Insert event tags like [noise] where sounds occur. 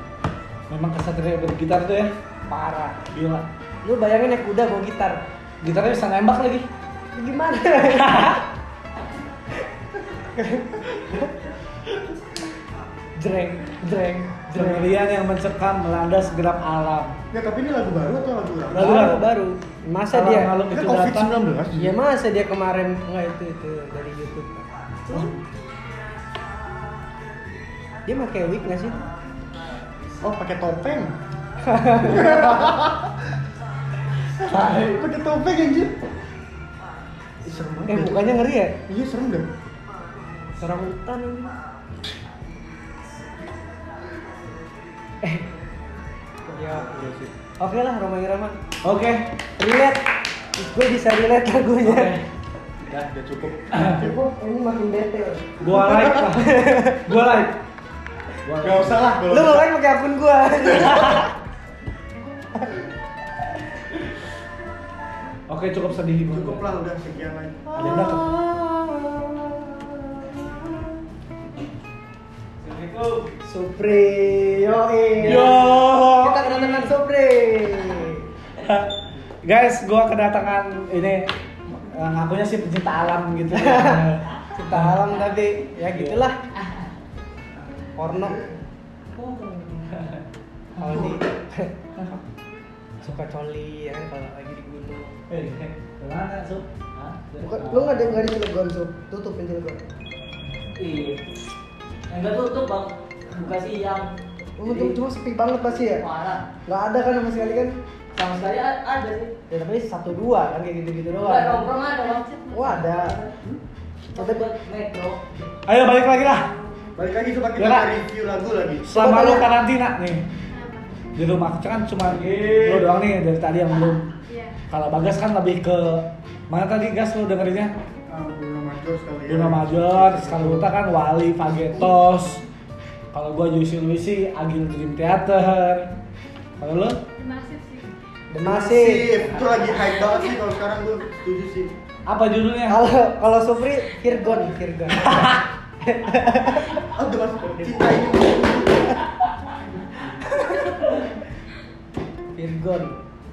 memang kesatria bergitar tuh ya Parah. gila Lu bayangin naik kuda bawa gitar. gitarnya bisa nembak lagi Lu Gimana? [laughs] Jreng, jreng, Pemberian yang mencekam melanda segenap alam. [laughs] Ya tapi ini lagu baru atau lagu lama? Baru, baru baru. baru masa Alam dia makhluk Ini itu COVID datang. 19 ya masa dia kemarin enggak itu itu dari YouTube dia pakai wig nggak sih Oh pakai topeng. Tai. pakai topeng anjir. Ih, Serem banget. eh ya. mukanya ngeri ya Iya serem deh. orang hutan ini eh ya iya sih oke lah Roma Irama Oke. relate gue bisa relate lagunya Oke. Ya, udah [laughs] cukup. Cukup, ini makin bete Gua like. [laughs] Gua like. Gua Gak usah lah. [laughs] Lu ngelain pakai akun gua Oke, cukup sedih gua. Cukup lah udah sekian lagi. Ada yang datang. Supri, Yo. yoi iya. Kita kedatangan Supri [laughs] Guys, gua kedatangan ini eh, ngakunya sih pencinta alam [laughs] gitu. Cinta alam tadi, ya gitulah Porno Kalau di [laughs] Suka coli ya kan kalau lagi di gunung Eh, Kemana, Sup? Hah? Bukan, lu nggak ada nggak ada cilegon sup, tutupin cilegon. Iya. Enggak tutup bang, buka siang. Lu cuma, cuma sepi banget pasti ya. Parah. Nggak ada kan sama sekali kan? Sama sekali a- ada sih. Ya tapi satu dua kan kayak gitu gitu Enggak doang. nongkrong ada bang. Wah ada. Kita buat metro. Ayo balik lagi lah. Balik lagi coba kita Ya, Kak. review lagu lagi. Selama Coba lu tanya. karantina nih. Di rumah kan cuma lu doang nih dari tadi yang belum. Iya. Kalau Bagas kan lebih ke mana tadi gas lu dengerinnya? Ah, Bruno Major sekali ya. Bruno Major, sekarang Uta kan Wali, Fagetos. Kalau gua Juicy Luisi, Agil Dream Theater. Kalau lu? Masif sih. Masih. Masif. Itu lagi hype banget sih kalau sekarang gue setuju sih. Apa judulnya? Kalau kalau Supri Kirgon [laughs] Kirgon. Ah, udah masuk cinta ini. Kirgon.